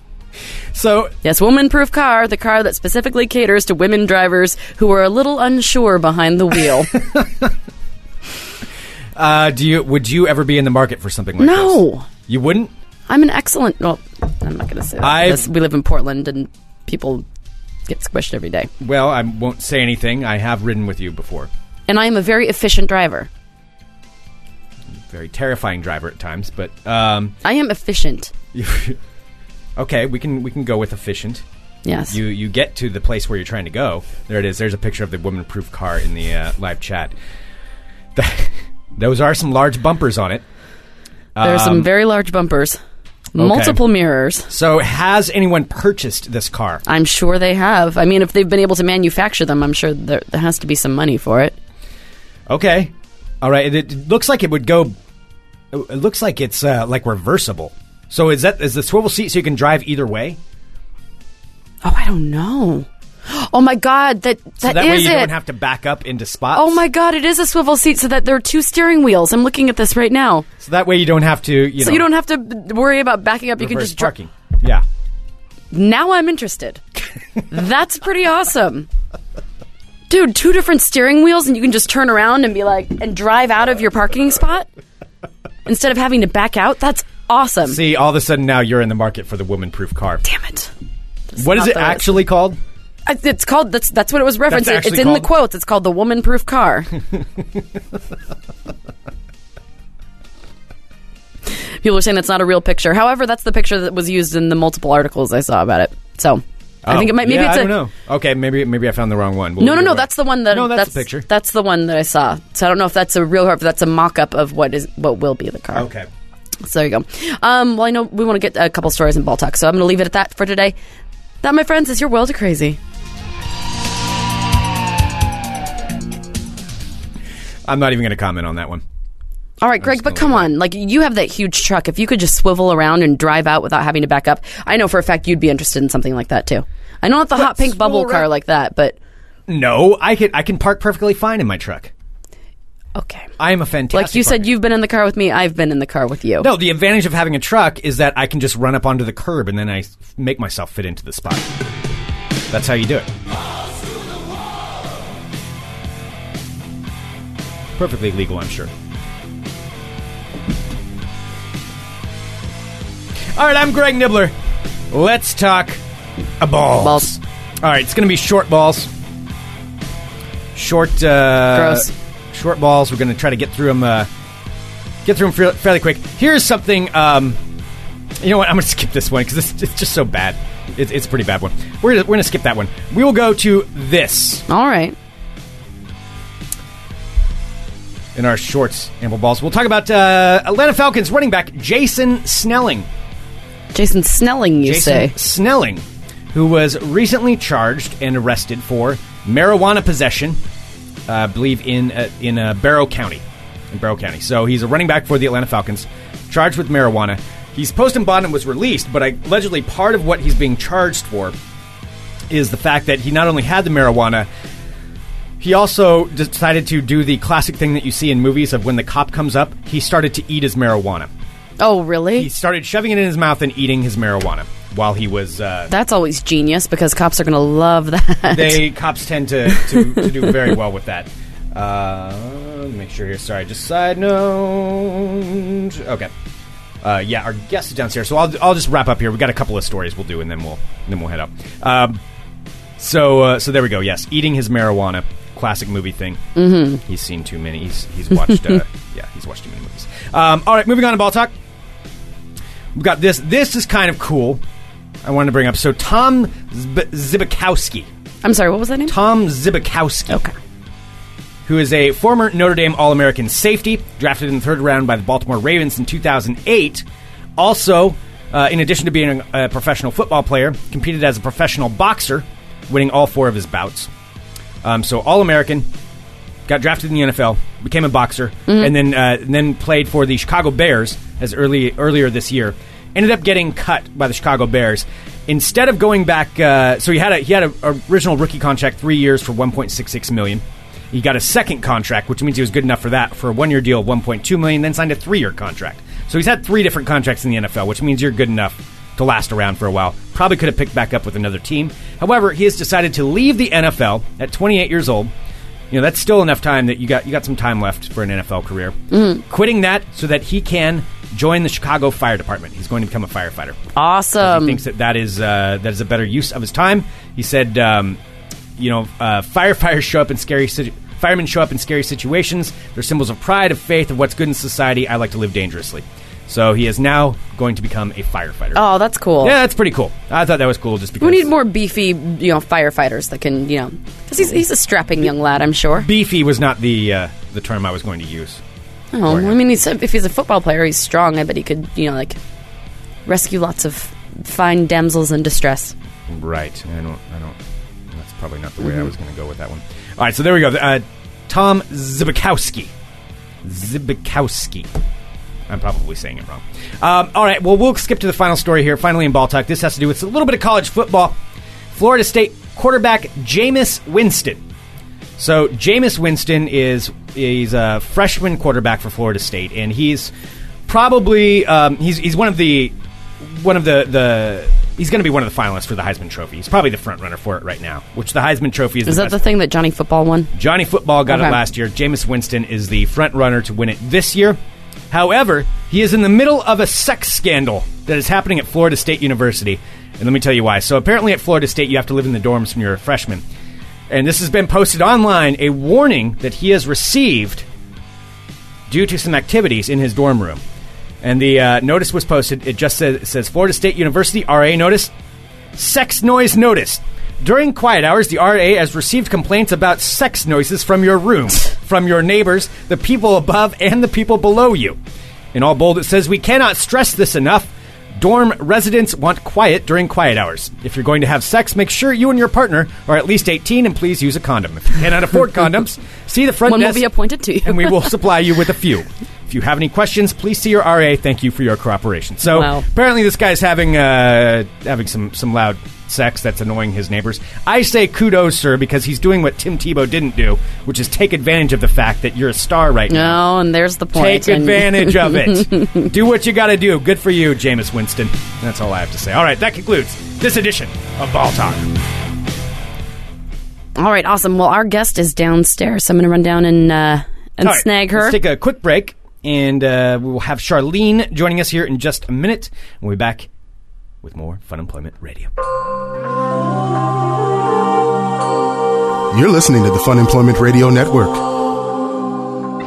So Yes, woman proof car, the car that specifically caters to women drivers who are a little unsure behind the wheel. Uh, do you would you ever be in the market for something like this? no, You wouldn't? I'm an excellent. Well, I'm not going to say that. I've- because we live in Portland and people get squished every day. Well, I won't say anything. I have ridden with you before. And I am a very efficient driver. Very terrifying driver at times, but um, I am efficient. okay, we can we can go with efficient. Yes. You you get to the place where you're trying to go. There it is. There's a picture of the woman-proof car in the uh, live chat. That- Those are some large bumpers on it. there are some Um, very large bumpers, multiple mirrors. So, has anyone purchased this car? I'm sure they have. I mean, if they've been able to manufacture them, I'm sure there, there has to be some money for it. Okay, all right. It, it looks like it would go. It it looks like it's uh, like reversible. So, is that is the swivel seat so you can drive either way? Oh, I don't know. Oh my god, that that is So that way you it. don't have to back up into spots. oh my god, it is a swivel seat so that there are two steering wheels. I'm looking at this right now. So that way you don't have to. You so know, you don't have to b- worry about backing up. You can reverse just dri- parking. yeah. Now I'm interested. That's pretty awesome. Dude, two different steering wheels and you can just turn around and be like and drive out of your parking spot instead of having to back out. That's awesome. See, all of a sudden now you're in the market for the woman-proof car. Damn it. what is not it the- actually called? I- It's called that's that's what it was referenced. It's actually in the called- quotes. It's called the woman proof car. People are saying it's not a real picture. However, that's the picture that was used in the multiple articles I saw about it. So I Oh, think it might maybe yeah, it's I a don't know. Okay, maybe maybe I found the wrong one. We'll- no no no we'll- that's the one that No, that's the picture. that's the one that I saw. So I don't know if that's a real or if that's a mock up of what is what will be the car. Okay. So there you go. Um, well, I know we want to get a couple stories in ball talk, so I'm going to leave it at that for today. That, my friends, is your world of crazy. I'm not even going to comment on that one. All right, Greg, but gonna come leave on. Like, you have that huge truck. If you could just swivel around and drive out without having to back up, I know for a fact you'd be interested in something like that, too. I know not the hot pink swivel bubble car around- like that, but No, I can I can park perfectly fine in my truck. okay. I am a fantastic. Like you said, parker. you've been in the car with me. I've been in the car with you. No, the advantage of having a truck is that I can just run up onto the curb and then I s- make myself fit into the spot. That's how you do it. Perfectly legal, I'm sure. All right, I'm Greg Nibbler. Let's talk a balls. Balls. All right, it's going to be short balls. Short. Uh, Gross. Short balls. We're going to try to get through them. Uh, get through them fairly quick. Here's something. Um, you know what? I'm going to skip this one because it's, it's just so bad. It's it's a pretty bad one. We're gonna, we're going to skip that one. We will go to this All right. in our shorts ample balls. We'll talk about uh, Atlanta Falcons running back Jason Snelling. Jason Snelling, you Jason say? Snelling, who was recently charged and arrested for marijuana possession, uh, I believe in uh, in uh, Barrow County, in Barrow County. So he's a running back for the Atlanta Falcons, charged with marijuana. He's post and bond and was released, but allegedly part of what he's being charged for is the fact that he not only had the marijuana, he also decided to do the classic thing that you see in movies of when the cop comes up, he started to eat his marijuana. Oh, really? He started shoving it in his mouth and eating his marijuana while he was uh, That's always genius because cops are going to love that. they cops tend to, to, to do very well with that. Uh, let me make sure here. Sorry, just side note. Okay. Uh, yeah, our guest is downstairs, so I'll, I'll just wrap up here. We got a couple of stories we'll do, and then we'll then we'll head up. Um, so uh, so there we go. Yes, eating his marijuana, classic movie thing. Mm-hmm. He's seen too many. He's he's watched. Uh, yeah, he's watched too many movies. Um, all right, moving on to ball talk. We've got this. This is kind of cool. I wanted to bring up. So Tom Zb- Zibikowski. I'm sorry, what was that name? Tom Zibikowski, Okay. who is a former Notre Dame All American safety, drafted in the third round by the Baltimore Ravens in 2008. Also, uh, in addition to being a professional football player, competed as a professional boxer, winning all four of his bouts. Um, so, All American, got drafted in the NFL, became a boxer, and then uh, and then played for the Chicago Bears as early earlier this year. Ended up getting cut by the Chicago Bears. Instead of going back, uh, so he had a he had an original rookie contract, three years for one point six six million. He got a second contract, which means he was good enough for that for a one year deal of one point two million. Then signed a three year contract. So he's had three different contracts in the NFL, which means you're good enough to last around for a while. Probably could have picked back up with another team. However, he has decided to leave the NFL at 28 years old you know that's still enough time that you got you got some time left for an NFL career. Mm. Quitting that so that he can join the Chicago Fire Department. He's going to become a firefighter. Awesome. he thinks that that is uh, that is a better use of his time. He said, um, you know, uh, firefighters show up in scary situ- firemen show up in scary situations. They're symbols of pride, of faith, of what's good in society. I like to live dangerously. So he is now going to become a firefighter. oh, that's cool. Yeah, that's pretty cool. I thought that was cool just because We need more beefy, you know, firefighters that can, you know, because he's, he's a strapping young lad, I'm sure. beefy was not the uh, the term I was going to use. Oh, I mean, he's, if he's a football player, he's strong. I bet he could, you know, like rescue lots of fine damsels in distress. Right. I don't. I don't. That's probably not the way I was going to go with that one. All right. So there we go. Uh, Tom Zibikowski. Zibikowski. I'm probably saying it wrong. Um, all right. Well, we'll skip to the final story here. Finally, in ball talk, this has to do with a little bit of college football. Florida State quarterback Jameis Winston. So Jameis Winston is he's a freshman quarterback for Florida State, and he's probably um, he's he's one of the one of the the he's going to be one of the finalists for the Heisman Trophy. He's probably the front runner for it right now. Which the Heisman Trophy is, Is the that best- the thing that Johnny Football won? Johnny Football got it Okay. last year. Jameis Winston is the front runner to win it this year. However, he is in the middle of a sex scandal that is happening at Florida State University. And let me tell you why. So, apparently, at Florida State, you have to live in the dorms when you're a freshman. And this has been posted online a warning that he has received due to some activities in his dorm room. And the uh, notice was posted. It just says, it says Florida State University RA notice sex noise notice. During quiet hours, the RA has received complaints about sex noises from your room, from your neighbors, the people above, and the people below you. In all bold, it says, We cannot stress this enough. Dorm residents want quiet during quiet hours. If you're going to have sex, make sure you and your partner are at least 18 and please use a condom. If you cannot afford condoms, see the front One will desk be appointed to you. and we will supply you with a few. If you have any questions, please see your RA. Thank you for your cooperation. So Wow. apparently, this guy's having uh, having some some loud sex that's annoying his neighbors. I say kudos, sir, because he's doing what Tim Tebow didn't do, which is take advantage of the fact that you're a star right now. No, and there's the point. Take advantage of it. Do what you got to do. Good for you, Jameis Winston. That's all I have to say. All right, that concludes this edition of Ball Talk. All right, awesome. Well, our guest is downstairs, so I'm going to run down and uh, and All right, snag her. Let's take a quick break. And uh, we will have Charlene joining us here in just a minute. We'll be back with more Fun Employment Radio. You're listening to the Fun Employment Radio Network.